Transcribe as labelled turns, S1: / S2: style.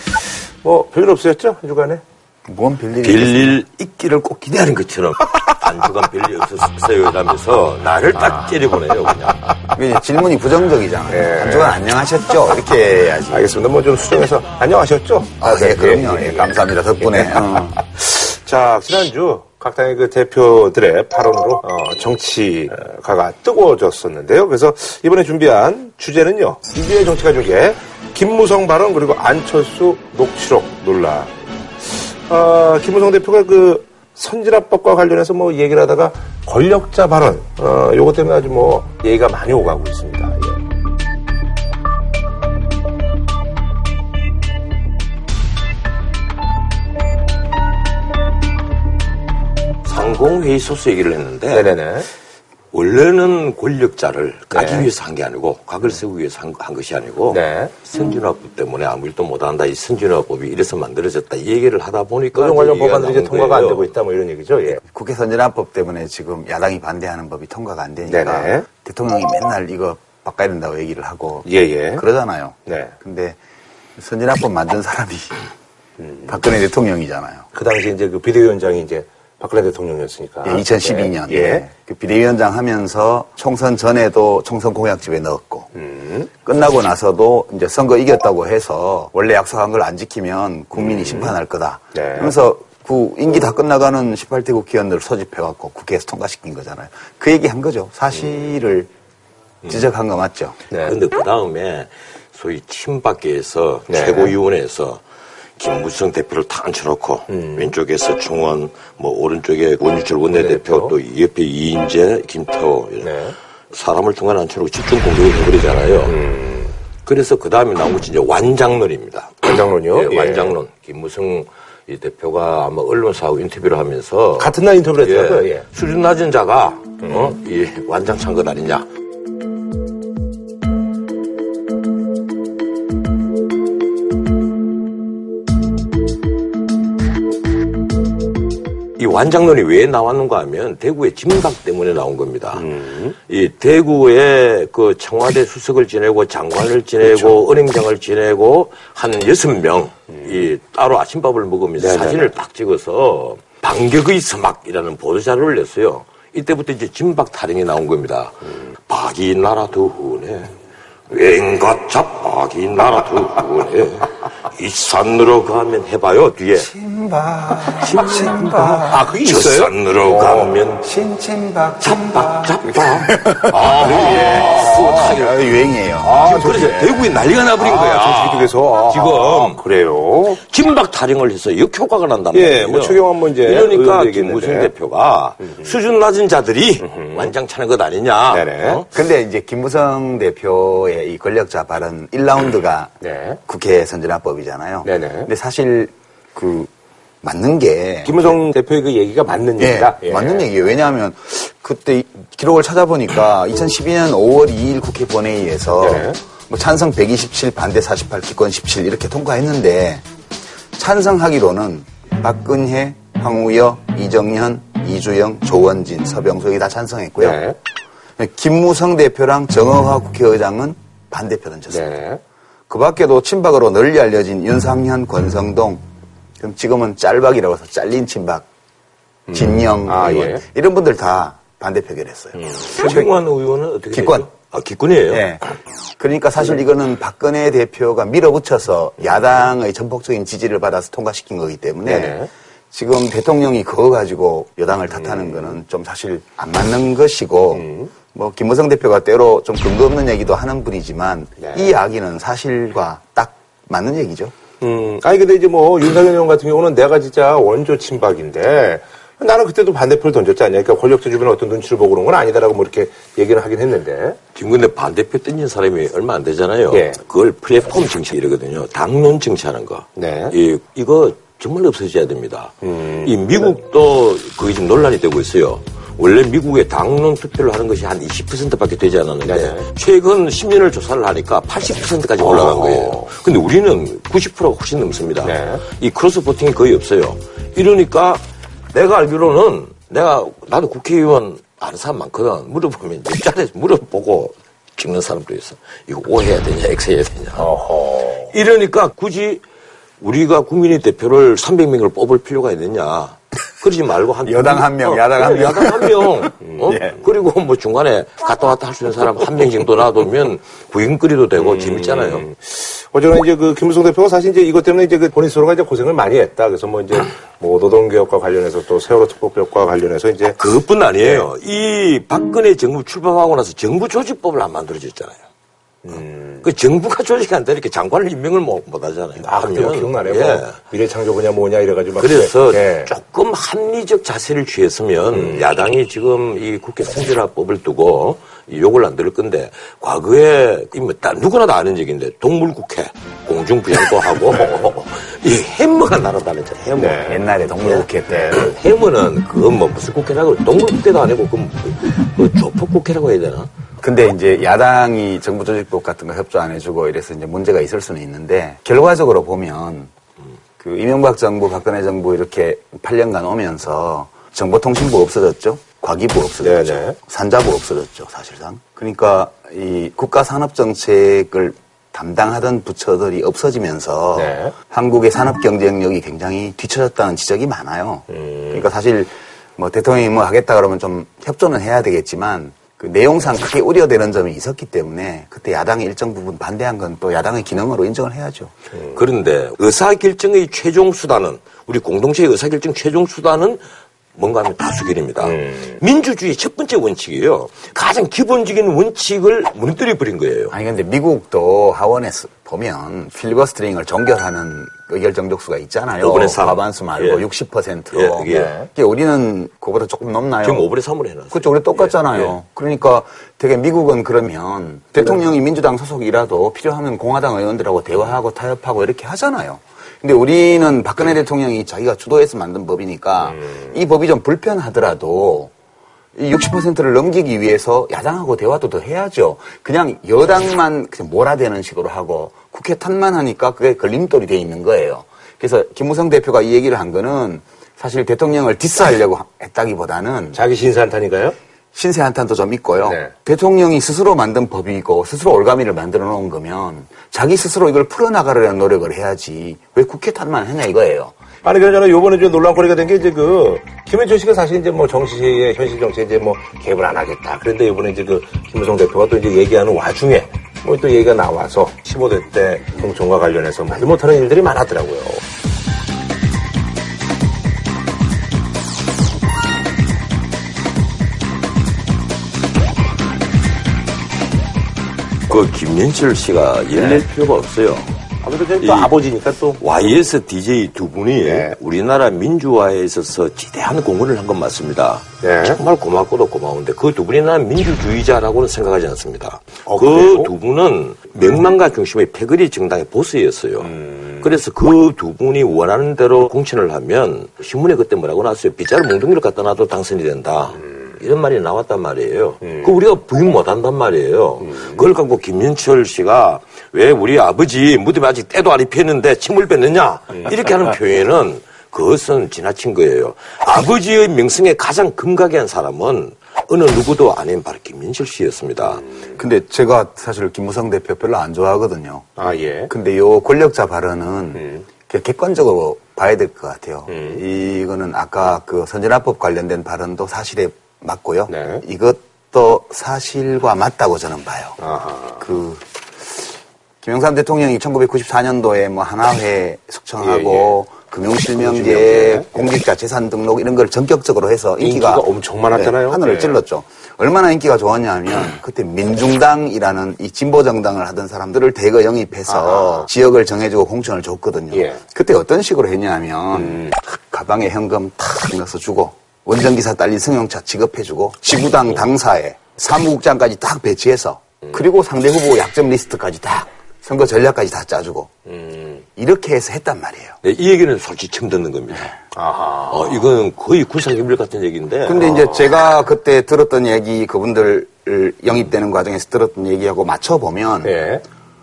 S1: 뭐 별일 없으셨죠? 한 주간에?
S2: 뭔 별일이
S3: 별일 있기를 꼭 기대하는 것처럼 한 주간 별일 없었어요 이러면서 나를 딱 째려보네요 그냥.
S2: 이게 질문이 부정적이잖아요.
S1: 예.
S2: 한 주간 안녕하셨죠? 이렇게 해야지.
S1: 알겠습니다. 뭐 좀 수정해서 안녕하셨죠?
S2: 아, 네,
S1: 예,
S2: 그럼요.
S1: 예,
S2: 예,
S1: 예.
S2: 감사합니다. 덕분에. 어.
S1: 자, 지난주 각 당의 그 대표들의 발언으로 어, 정치가가 뜨거워졌었는데요. 그래서 이번에 준비한 주제는요. 이주의 정치가 중에 김무성 발언 그리고 안철수 녹취록 논란. 어, 김무성 대표가 그 선진화법과 관련해서 뭐 얘기를 하다가 권력자 발언, 어, 요것 때문에 아주 뭐 얘기가 많이 오가고 있습니다. 예.
S3: 상공회의 소수 얘기를 했는데
S1: 네네네.
S3: 원래는 권력자를 까기
S1: 네.
S3: 위해서 한 게 아니고 각을 세우기 위해서 한, 한 것이 아니고
S1: 네.
S3: 선진화법 때문에 아무 일도 못한다 이 선진화법이 이래서 만들어졌다 이 얘기를 하다 보니까
S1: 노동 관련 법안들이 이제 통과가 안
S3: 거예요.
S1: 되고 있다 뭐 이런 얘기죠. 예.
S2: 국회 선진화법 때문에 지금 야당이 반대하는 법이 통과가 안 되니까
S1: 네네.
S2: 대통령이 맨날 이거 바꿔야 된다고 얘기를 하고
S1: 예, 예.
S2: 그러잖아요.
S1: 네.
S2: 근데 선진화법 만든 사람이 박근혜 대통령이잖아요.
S1: 그 당시 이제 그 비대위원장이 이제 박근혜 대통령이었으니까.
S2: 예, 2012년.
S1: 네. 예.
S2: 그 비대위원장 하면서 총선 전에도 총선 공약집에 넣었고,
S1: 음.
S2: 끝나고 나서도 이제 선거 이겼다고 해서 원래 약속한 걸 안 지키면 국민이 심판할 거다.
S1: 네.
S2: 그러면서 그 임기 다 끝나가는 18대 국회의원들 소집해갖고 국회에서 통과시킨 거잖아요. 그 얘기 한 거죠. 사실을 지적한 거 맞죠?
S1: 네.
S3: 그런데 그 다음에 소위 친박계에서
S1: 네.
S3: 최고위원회에서 김무성 대표를 다 앉혀놓고 왼쪽에서 충원, 뭐 오른쪽에 원유철 원내대표. 또 옆에 이인재, 김태호 이런
S1: 네.
S3: 사람을 통해 앉혀놓고 집중 공격을 해버리잖아요. 그래서 그 다음에 나온 것이 이제 완장론입니다.
S1: 완장론이요?
S3: 예,
S1: 예.
S3: 완장론. 김무성 이 대표가 아마 언론사하고 인터뷰를 하면서
S1: 같은 날 인터뷰를 했더라고요.
S3: 예,
S1: 예.
S3: 수준 낮은 자가 어? 이 완장 찬 것 아니냐. 완장론이 왜 나왔는가 하면 대구의 진박 때문에 나온 겁니다. 이 대구에 그 청와대 수석을 지내고 장관을 지내고 은행장을 지내고 한 여섯 명이 따로 아침밥을 먹으면서
S1: 네네네.
S3: 사진을 딱 찍어서 반격의 서막이라는 보도자료를 냈어요. 이때부터 이제 진박 타령이 나온 겁니다. 박이 나라 두훈에 왠가 잡박이 나라 두훈에 이 산으로 가면 해봐요 뒤에
S2: 신박,
S3: 신박.
S1: 아, 그게
S3: 저
S1: 있어요?
S3: 산으로 가면
S2: 신친박,
S3: 잡박 잡박 아 예. 그거 타령.
S2: 아, 유행이에요.
S3: 지금 그래서 대구에 난리가 나버린 거야.
S1: 아, 쪽에서
S3: 지금
S1: 아, 그래요.
S3: 진박 타령을 해서 역 효과가 난단
S1: 예,
S3: 말이에요.
S1: 뭐 최경환 뭐 이제
S3: 이러니까. 김무성 대표가 수준 낮은 자들이 완장 차는 것 아니냐.
S1: 네네.
S3: 어?
S2: 근데 이제 김무성 대표의 이 권력자 발언 1라운드가
S1: 네.
S2: 국회 선진화법이잖아요.
S1: 네네.
S2: 근데 사실 그 맞는 게
S1: 김무성 대표의 그 얘기가 맞는
S2: 예,
S1: 얘기다. 예.
S2: 맞는 얘기예요. 왜냐하면 그때 이- 기록을 찾아보니까 2012년 5월 2일 국회 본회의에서
S1: 네.
S2: 뭐 찬성 127, 반대 48, 기권 17 이렇게 통과했는데 찬성하기로는 박근혜, 황우여, 이정현, 이주영, 조원진, 서병석이 다 찬성했고요.
S1: 네.
S2: 김무성 대표랑 정의화 국회의장은 반대표 던졌습니다.
S1: 네.
S2: 그 밖에도 친박으로 널리 알려진 윤상현, 권성동, 그럼 지금은 짤박이라고 해서 잘린 친박, 진영,
S1: 아,
S2: 의원,
S1: 예.
S2: 이런 분들 다 반대 표 결했어요.
S3: 최경환 의원은 어떻게
S2: 기권.
S3: 되죠? 아, 기권이에요?
S2: 예. 그러니까 사실 이거는 박근혜 대표가 밀어붙여서 야당의 전폭적인 지지를 받아서 통과시킨 거기 때문에
S1: 네네.
S2: 지금 대통령이 그거 가지고 여당을 탓하는 거는 좀 사실 안 맞는 것이고 뭐 김무성 대표가 때로 좀 근거 없는 얘기도 하는 분이지만
S1: 네.
S2: 이 이야기는 사실과 딱 맞는 얘기죠.
S1: 음, 아니 근데 이제 뭐 윤석열 의원 같은 경우는 내가 진짜 원조 친박인데 나는 그때도 반대표를 던졌지 않냐. 그러니까 권력자 주변에 어떤 눈치를 보고 그런 건 아니다라고 뭐 이렇게 얘기를 하긴 했는데.
S3: 지금 근데 반대표 던진 사람이 얼마 안 되잖아요.
S1: 예.
S3: 그걸 플랫폼 정치 이러거든요. 당론 정치하는 거.
S1: 네.
S3: 이, 이거 정말 없어져야 됩니다.
S1: 음.
S3: 이 미국도 그게 지금 논란이 되고 있어요. 원래 미국의 당론 투표를 하는 것이 한 20%밖에 되지 않았는데
S1: 네네.
S3: 최근 10년을 조사를 하니까 80%까지 올라간
S1: 어.
S3: 거예요. 근데 우리는 90%가 훨씬 넘습니다.
S1: 네.
S3: 이 크로스 보팅이 거의 없어요. 이러니까 내가 알기로는 내가 나도 국회의원 아는 사람 많거든. 물어보면 옆자리에서 물어보고 찍는 사람도 있어. 이거 O 해야 되냐, X 해야 되냐.
S1: 어허.
S3: 이러니까 굳이 우리가 국민의 대표를 300명을 뽑을 필요가 있느냐. 그러지 말고 한
S2: 여당 한 명, 야당 한 명.
S3: 야당 한 명. 어?
S2: 예.
S3: 그리고 뭐 중간에 갔다 왔다 할 수 있는 사람 한 명 정도 놔두면 구인거리도 되고 재밌잖아요.
S1: 어쨌거나 이제 그 김무성 대표가 사실 이제 이것 때문에 이제 그 본인 스스로가 이제 고생을 많이 했다. 그래서 뭐 이제 뭐 노동개혁과 관련해서 또 세월호 특보개혁과 관련해서 이제
S3: 그것뿐 아니에요. 이 박근혜 정부 출범하고 나서 정부 조직법을 안 만들어졌잖아요. 그 정부가 조직이 안 되니까 장관을 임명을 못, 못 하잖아요.
S1: 아, 뭐
S3: 하면.
S1: 기억나네요.
S3: 예.
S1: 뭐 미래창조부냐 뭐냐 이래가지고 막
S3: 그래서
S1: 예.
S3: 조금 합리적 자세를 취했으면
S1: 음.
S3: 야당이 지금 이 국회 승진화법을 두고 이 욕을 안 들을 건데 과거에 이뭐 다 누구나 다 아는 얘기인데 동물국회 공중부양도 하고 이 해머가 날아다녔잖아요. 해머.
S1: 네.
S2: 옛날에 동물국회 때.
S3: 해머는 그건 뭐 무슨 국회라고 동물국회도 아니고 그, 그 조폭국회라고 해야 되나?
S2: 근데 이제 야당이 정부 조직법 같은 거 협조 안 해주고 이래서 이제 문제가 있을 수는 있는데 결과적으로 보면 그 이명박 정부, 박근혜 정부 이렇게 8년간 오면서 정보통신부 없어졌죠. 과기부 없어졌죠.
S1: 네네.
S2: 산자부 없어졌죠, 사실상. 그러니까 이 국가산업정책을 담당하던 부처들이 없어지면서
S1: 네.
S2: 한국의 산업 경쟁력이 굉장히 뒤처졌다는 지적이 많아요. 그러니까 사실 뭐 대통령이 뭐 하겠다 그러면 좀 협조는 해야 되겠지만 그 내용상 크게 우려되는 점이 있었기 때문에 그때 야당이 일정 부분 반대한 건 또 야당의 기능으로 인정을 해야죠.
S3: 그런데 의사결정의 최종 수단은 우리 공동체의 의사결정 최종 수단은 뭔가 하면 다수결입니다. 민주주의 첫 번째 원칙이에요. 가장 기본적인 원칙을 무너뜨려 버린 거예요.
S2: 아니 근데 미국도 하원에서 보면 필리버스트링을 종결하는 의결 정족수가 있잖아요.
S3: 5분의 3.
S2: 과반수 말고
S3: 예.
S2: 60%로.
S3: 예, 이게.
S2: 이게 우리는 그보다 조금 넘나요?
S3: 지금 5분의 3으로 해놨어요.
S2: 그렇죠. 우리 똑같잖아요.
S3: 예, 예.
S2: 그러니까 되게 미국은 그러면 대통령이 민주당 소속이라도 필요하면 공화당 의원들하고 대화하고 타협하고 이렇게 하잖아요. 근데 우리는 박근혜 대통령이 자기가 주도해서 만든 법이니까 이 법이 좀 불편하더라도 이 60%를 넘기기 위해서 야당하고 대화도 더 해야죠. 그냥 여당만 그냥 몰아대는 식으로 하고 국회 탓만 하니까 그게 걸림돌이 돼 있는 거예요. 그래서 김무성 대표가 이 얘기를 한 거는 사실 대통령을 디스하려고 했다기보다는
S1: 자기 신사한타니까요.
S2: 신세 한탄도 좀 있고요.
S1: 네.
S2: 대통령이 스스로 만든 법이고 스스로 올가미를 만들어 놓은 거면 자기 스스로 이걸 풀어나가려는 노력을 해야지 왜 국회 탓만 하냐 이거예요.
S1: 아니 그러잖아 요번에 좀 논란거리가 된 게 이제 그 김현철 씨가 사실 이제 뭐 정치의 현실 정치에 이제 뭐 개입을 안 하겠다. 그런데 이번에 이제 그 김무성 대표가 또 이제 얘기하는 와중에 뭐 또 얘기가 나와서 15대 때 공천과 관련해서 말도 못하는 일들이 많았더라고요.
S3: 그 김현철 씨가 열낼 필요가 없어요.
S1: 아무래도 또
S3: 이-
S1: 아버지니까 또
S3: YS DJ 두 분이
S1: 네.
S3: 우리나라 민주화에 있어서 지대한 공헌을 한 건 맞습니다.
S1: 네.
S3: 정말 고맙고도 고마운데 그 두 분이 난 민주주의자라고는 생각하지 않습니다.
S1: 어,
S3: 그
S1: 그래요?
S3: 두 분은 명망가 중심의 패거리 정당의 보스였어요.
S1: 음.
S3: 그래서 그 두 분이 원하는 대로 공천을 하면 신문에 그때 뭐라고 나왔어요. 빗자루 몽둥이를 갖다 놔도 당선이 된다.
S1: 음.
S3: 이런 말이 나왔단 말이에요. 그 우리가 부인 못 한단 말이에요.
S1: 음.
S3: 그걸 갖고 김현철 씨가 왜 우리 아버지 무덤에 아직 때도 안 입혔는데 침을 뱉느냐
S1: 음.
S3: 이렇게 하는 표현은 그것은 지나친 거예요. 아버지의 명성에 가장 금가게 한 사람은 어느 누구도 아닌 바로 김현철 씨였습니다.
S2: 근데 제가 사실 김무성 대표 별로 안 좋아하거든요.
S1: 아 예.
S2: 근데 요 권력자 발언은 그 객관적으로 봐야 될 것 같아요. 이거는 아까 그 선진화법 관련된 발언도 사실에 맞고요.
S1: 네.
S2: 이것도 사실과 맞다고 저는 봐요.
S1: 아하.
S2: 그 김영삼 대통령이 1994년도에 뭐 하나회 숙청하고
S1: 예,
S2: 금융실명제,
S1: 금융실명제.
S2: 공직자 재산 등록 이런 걸 전격적으로 해서 인기가,
S1: 인기가 엄청 많았잖아요.
S2: 네, 하늘을
S1: 네.
S2: 찔렀죠. 얼마나 인기가 좋았냐면 그때 민중당이라는 이 진보 정당을 하던 사람들을 대거 영입해서
S1: 아하.
S2: 지역을 정해주고 공천을 줬거든요.
S1: 예.
S2: 그때 어떤 식으로 했냐면 가방에 현금 탁 넣어서 주고 원정기사 딸린 승용차 지급해주고 지구당 당사에 사무국장까지 딱 배치해서 그리고 상대 후보 약점 리스트까지 딱 선거 전략까지 다 짜주고 이렇게 해서 했단 말이에요.
S3: 네, 이 얘기는 솔직히 처음 듣는 겁니다.
S1: 아하.
S3: 어, 이건 거의 구상기밀 같은 얘기인데.
S2: 근데 이제 제가 그때 들었던 얘기 그분들 영입되는 과정에서 들었던 얘기하고 맞춰보면
S1: 예.